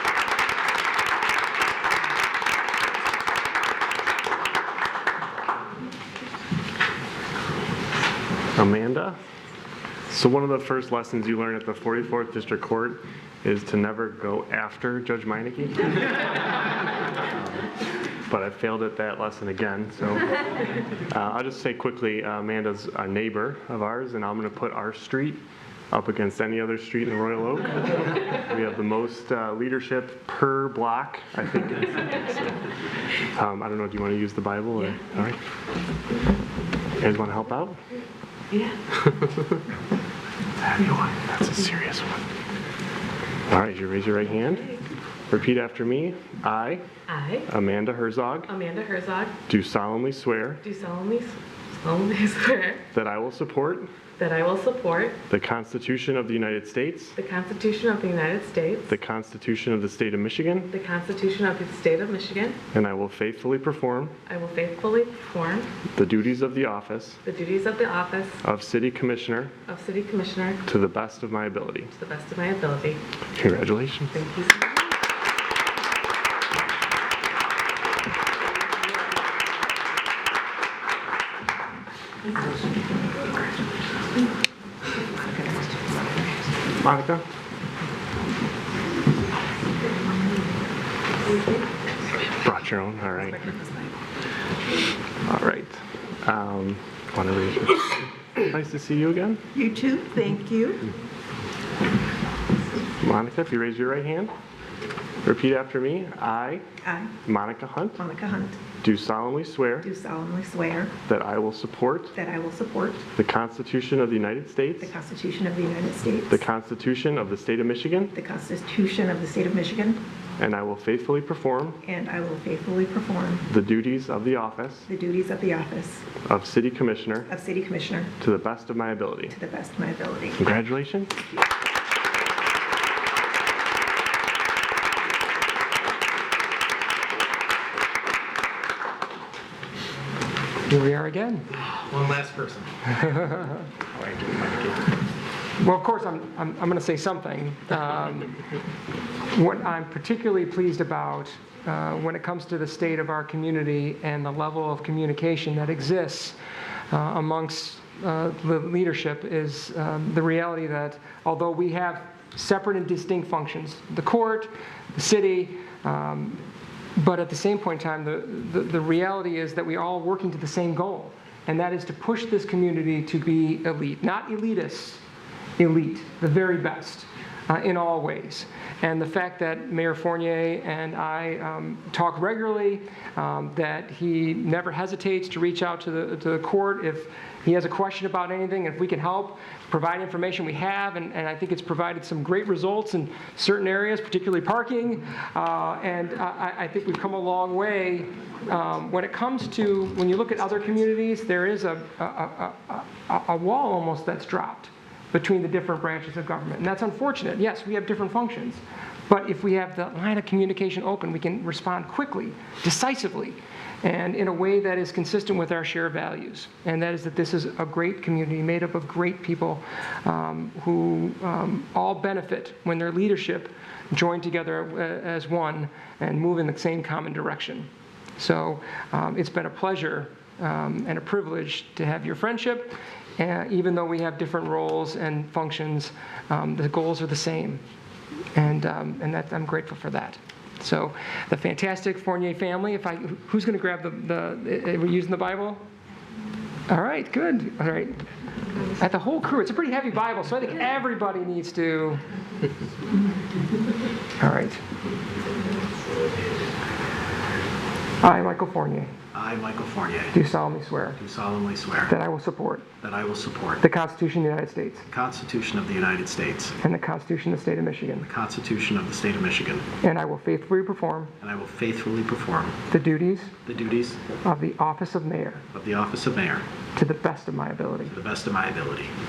Amanda. So one of the first lessons you learn at the 44th District Court is to never go after Judge Meineke. Um, But I failed at that lesson again, so uh, I'll just say quickly, uh, Amanda's a neighbor of ours, and I'm going to put our street up against any other street in Royal Oak. We have the most uh, leadership per block, I think. So, um, I don't know, do you want to use the Bible? or- All right. You guys want to help out? Heavy one. That's a serious one. All right, you raise your right hand. Repeat after me. I, I, Amanda Herzog, Amanda Herzog, do solemnly swear do solemnly, solemnly swear that I will support that I will support the Constitution of the United States, the Constitution of the United States, the Constitution of the State of Michigan, the Constitution of the State of Michigan. and I will faithfully perform I will faithfully perform the duties of the office the duties of the office of City Commissioner of City Commissioner to the best of my ability. to the best of my ability. Congratulations. Thank you so much. Monica? Brought your own, all right. All right. Um, wanna raise your- Nice to see you again. You too, thank you. Monica, if you raise your right hand, repeat after me. I, I, Monica Hunt, Monica Hunt, do solemnly swear do solemnly swear that I will support that I will support the Constitution of the United States, the Constitution of the United States, the Constitution of the State of Michigan, the Constitution of the State of Michigan, and I will faithfully perform and I will faithfully perform the duties of the office the duties of the office of City Commissioner of City Commissioner to the best of my ability. to the best of my ability. Congratulations. Here we are again. One last person. Well, of course, I'm, I'm, I'm going to say something. Um, What I'm particularly pleased about uh, when it comes to the state of our community and the level of communication that exists uh, amongst uh, the leadership is um, the reality that although we have separate and distinct functions, the court, the city, um, but at the same point in time, the, the, the reality is that we all working to the same goal, and that is to push this community to be elite, not elitists, elite, the very best uh, in all ways. And the fact that Mayor Fournier and I um, talk regularly, um, that he never hesitates to reach out to the, to the court if he has a question about anything, if we can help, provide information we have, and, and I think it's provided some great results in certain areas, particularly parking. Uh, and I, I- I think we've come a long way. Um, when it comes to, when you look at other communities, there is a, a, a, a, a wall almost that's dropped between the different branches of government. And that's unfortunate. Yes, we have different functions. But if we have the line of communication open, we can respond quickly, decisively, and in a way that is consistent with our shared values. And that is that this is a great community made up of great people um, who um, all benefit when their leadership join together uh, as one and move in the same common direction. So um, it's been a pleasure um, and a privilege to have your friendship. And even though we have different roles and functions, um, the goals are the same. And, um, and that, I'm grateful for that. So the fantastic Fournier family, if I, who's going to grab the, the, are we using the Bible? All right, good. All right. At the whole crew, it's a pretty heavy Bible, so I think everybody needs to. All right. I, Michael Fournier, I, Michael Fournier, do solemnly swear do solemnly swear that I will support that I will support the Constitution of the United States the Constitution of the United States, and the Constitution of the State of Michigan, the Constitution of the State of Michigan, and I will faithfully perform and I will faithfully perform the duties the duties of the office of mayor of the office of mayor to the best of my ability. to the best of my ability.